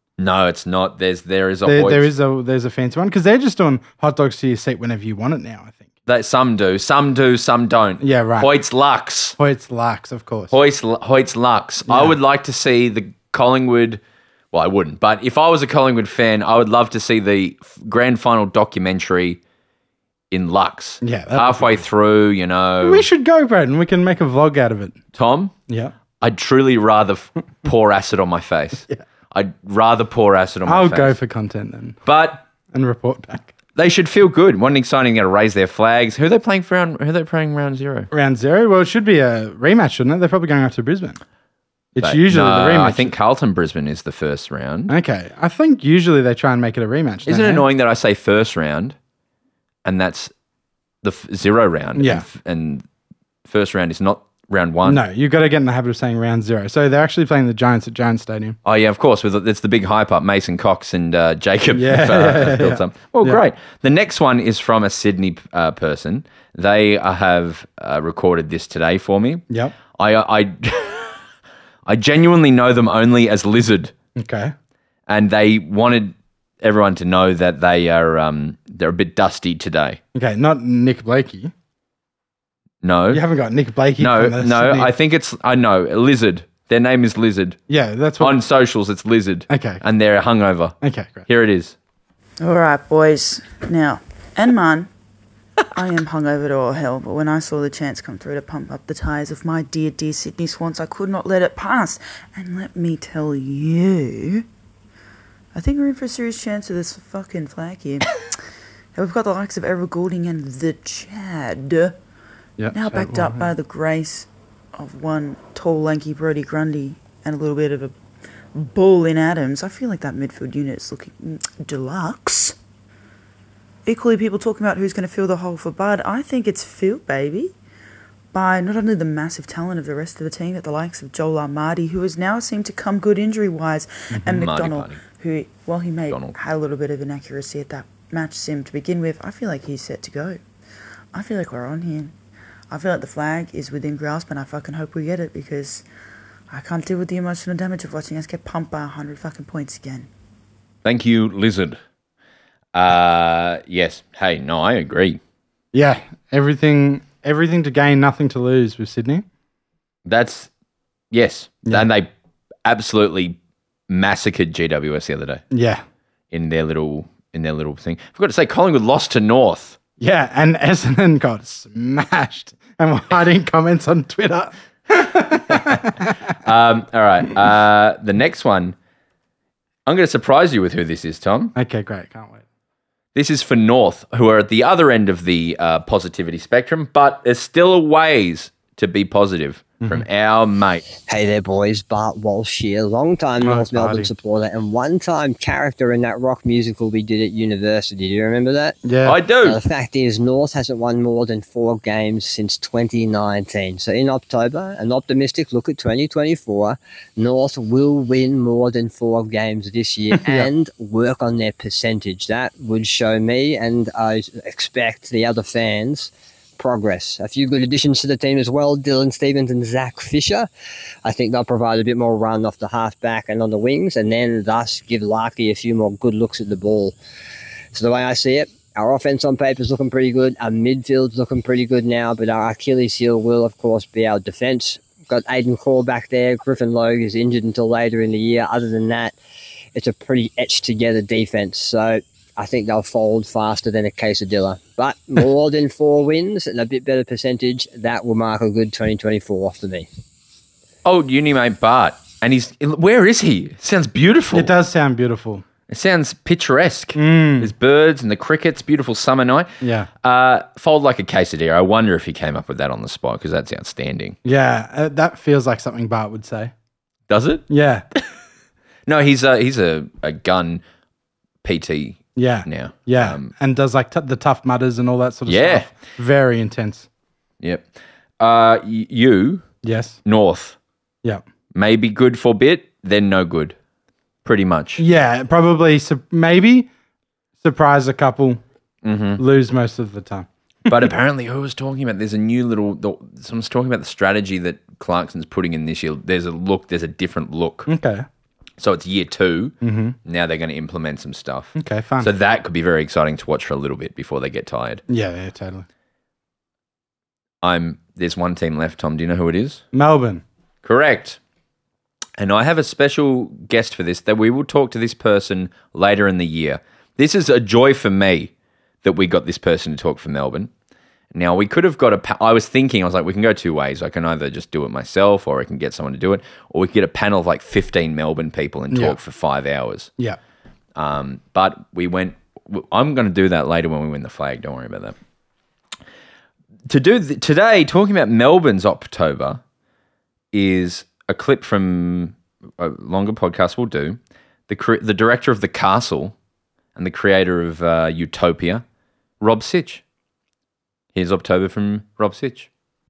No, it's not. There's there is a There, Hoyts. there is a there's a fancy one because they're just doing hot dogs to your seat whenever you want it now. I think That some do, some do, some don't. Yeah, right. Hoyts Lux. Hoyts Larks, of course. Hoyts Hoyts Lux. I would like to see the Collingwood. Well, I wouldn't, but if I was a Collingwood fan, I would love to see the f- grand final documentary in Lux. Yeah, that would be halfway through, you know. we should go, Braden. We can make a vlog out of it. Tom, Yeah, I'd truly rather f- pour acid on my face. I'd rather pour acid on my I'll face. go for content then But and report back. they should feel good. One exciting going to raise their flags. Who are they playing for round? Who are they playing round zero? Round zero. Well, it should be a rematch, shouldn't it? They're probably going up to Brisbane. It's But usually no, the rematch. I think Carlton Brisbane is the first round. Okay, I think usually they try and make it a rematch. Isn't don't it they? annoying that I say first round, and that's the f- zero round? Yeah. and, f- and first round is not round one. No, you've got to get in the habit of saying round zero. So they're actually playing the Giants at Giants Stadium. Oh yeah, of course. With it's the big hype up. Mason Cox and uh, Jacob Yeah, have, uh, yeah, have built yeah. some. Well, Yeah. great. The next one is from a Sydney uh, person. They uh, have uh, recorded this today for me. Yep. I uh, I I genuinely know them only as Lizard, Okay. and they wanted everyone to know that they are um, they're a bit dusty today. Okay, not Nick Blakey. No, You haven't got Nick Blakey. no, from the no. Sydney- I think it's I know Lizard. Their name is Lizard. yeah, that's what. On socials, it's Lizard. Okay. and they're hungover. okay, great. Here it is. All right, boys. Now, and man, I am hungover to all hell, but when I saw the chance come through to pump up the tyres of my dear, dear Sydney Swans, I could not let it pass. And let me tell you, I think we're in for a serious chance of this fucking flag here. And we've got the likes of Errol Goulding and the Chad Yeah. now so- backed up by the grace of one tall, lanky Brody Grundy and a little bit of a ball in Adams, I feel like that midfield unit is looking mm, deluxe. Equally, people talking about who's going to fill the hole for Bud, I think it's Phil, baby. By not only the massive talent of the rest of the team, but the likes of Joel Armadi, who has now seemed to come good injury wise, and Marty McDonald, Party. who, while he made Donald. had a little bit of inaccuracy at that match sim to begin with, I feel like he's set to go. I feel like we're on here. I feel like the flag is within grasp, and I fucking hope we get it because I can't deal with the emotional damage of watching us get pumped by 100 fucking points again. Thank you, lizard. Uh, yes. Hey, no, I agree. Yeah, everything, everything to gain, nothing to lose with Sydney. That's yes, and they absolutely massacred GWS the other day Yeah. in their little in their little thing. I forgot to say, Collingwood lost to North. Yeah, and Essendon got smashed, and we're hiding comments on Twitter. Um, all right. Uh, the next one, I'm going to surprise you with who this is, Tom. Okay, great. Can't wait. This is for North, who are at the other end of the uh, positivity spectrum, but there's still a ways to be positive. from our mate. Hey there, boys. Bart Walsh here, long-time Hi, North Melbourne Barty. supporter and one-time character in that rock musical we did at university. Do you remember that? Yeah. I Now, do. the fact is, North hasn't won more than four games since 2019. So, in October, an optimistic look at 2024, North will win more than four games this year and work on their percentage. That would show me, and I expect the other fans, progress. A few good additions to the team as well Dylan Stevens and Zach Fisher. I think they'll provide a bit more run off the halfback and on the wings, and then thus give Larky a few more good looks at the ball. So the way I see it, our offense on paper is looking pretty good. Our midfield's looking pretty good now, but our Achilles heel will, of course, be our defense. Got Aiden Call back there. Griffin Logue is injured until later in the year. Other than that, it's a pretty etched together defense. So I think they'll fold faster than a quesadilla. But more than four wins and a bit better percentage, that will mark a good 2024 for me. Old uni mate Bart. And he's where is he? Sounds beautiful. It does sound beautiful. It sounds picturesque. There's birds and the crickets, beautiful summer night. Yeah. Uh, fold like a quesadilla. I wonder if he came up with that on the spot because that's outstanding. Yeah. Uh, that feels like something Bart would say. Does it? Yeah. No, he's a he's a, a gun PT Yeah. now. Yeah. Um, and does like t- the tough mutters and all that sort of Yeah. stuff. Very intense. Yep. Uh, y- you Yes. North Yeah. may be good for a bit, then no good. Pretty much. Yeah. Probably, su- maybe surprise a couple, Mm-hmm. lose most of the time. but apparently, who was talking about? There's a new little. The, someone's talking about the strategy that Clarkson's putting in this year. There's a look. There's a different look. Okay. So it's year 2 Mm-hmm. Now they're going to implement some stuff. Okay. Fine. So that could be very exciting to watch for a little bit before they get tired. yeah. Yeah. Totally. I'm there's one team left, Tom. Do you know who it is? Melbourne. Correct. And I have a special guest for this that we will talk to this person later in the year. This is a joy for me that we got this person to talk for Melbourne. Now, we could have got a. Pa- I was thinking, I was like, we can go two ways. I can either just do it myself or I can get someone to do it, or we could get a panel of like 15 Melbourne people and talk for five hours. Yeah. Um, but we went. w- I'm going to do that later when we win the flag. Don't worry about that. To do th- today, talking about Melbourne's October is a clip from a longer podcast we'll do. The cre- the director of the Castle and the creator of uh, Utopia, Rob Sitch. Here's October from Rob Sitch.